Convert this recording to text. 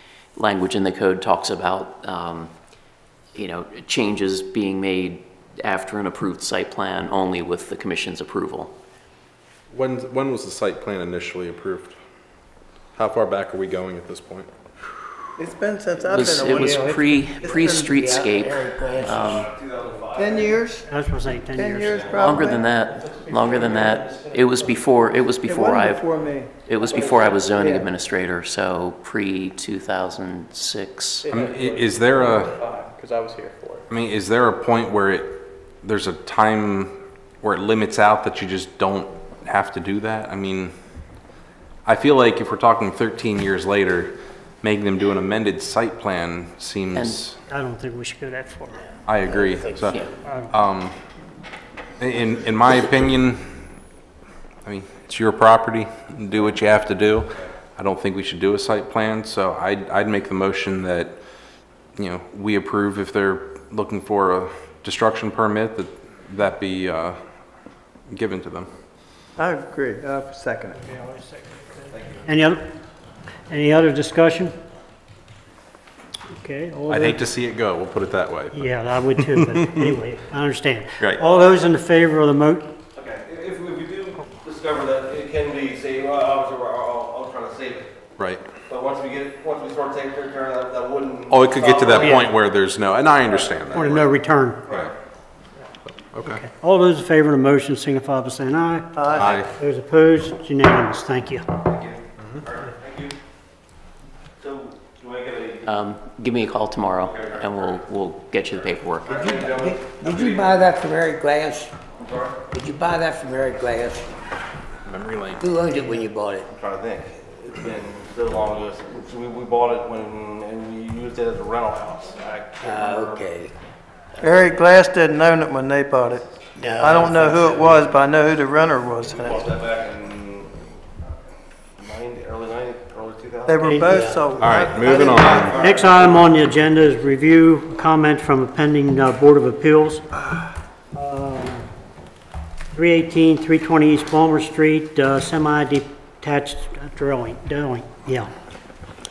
language in the code talks about, um, you know, changes being made after an approved site plan only with the commission's approval. When, when was the site plan initially approved? How far back are we going at this point? It's been since It I've was, been a it was window. pre, It's pre-streetscape, um, been- Ten years, I was supposed to say 10 ten years. years probably. longer than that, longer than that. It was before, it was It before wasn't I, before me. it was before I was zoning Yeah. administrator, so pre-2006. I mean, i- is there a, Because I was here for it. I mean, is there a point where it, there's a time where it limits out that you just don't have to do that? I mean, I feel like if we're talking 13 years later, making them do an amended site plan seems, I don't think we should go that far. I agree. So, Yeah. um, in, in my opinion, I mean, it's your property, do what you have to do. I don't think we should do a site plan, so I'd, I'd make the motion that, you know, we approve if they're looking for a destruction permit, that, that be, uh, given to them. I agree, I second it. Any other, any other discussion? Okay. all I'd those- hate to see it go, we'll put it that way. Yeah, I would too, but anyway, I understand. Right. All those in the favor of the mo, Okay, if, if we do discover that it can be saved, well, obviously, we're all, all trying to save it. Right. But once we get, once we sort of take care of that, that wouldn't. Oh, it could get to that Yeah. point where there's no, and I understand that. or to no return. Right. Okay. All those in favor of the motion signify by saying aye. Aye. Those opposed, it's unanimous. Thank you. Thank you. All right, thank you. So, do you want to give a? Um, give me a call tomorrow and we'll, we'll get you the paperwork. Did did you buy that from Eric Glass? I'm sorry? Did you buy that from Eric Glass? Memory lane. Who owned it when you bought it? I'm trying to think. It's been so long ago. since- We, we bought it when, and we used it as a rental house. I can't Ah, remember. okay. Eric Glass didn't own it when they bought it. No, I don't know who it was, but I know who the runner was. in We bought it. that back in ninety, early ninety, early two They thousand. were both sold. All right, moving on. Next item on the agenda is review comment from a pending uh, Board of Appeals. Um, 318, 320 East Palmer Street, uh, semi-detached drilling, drilling, yeah.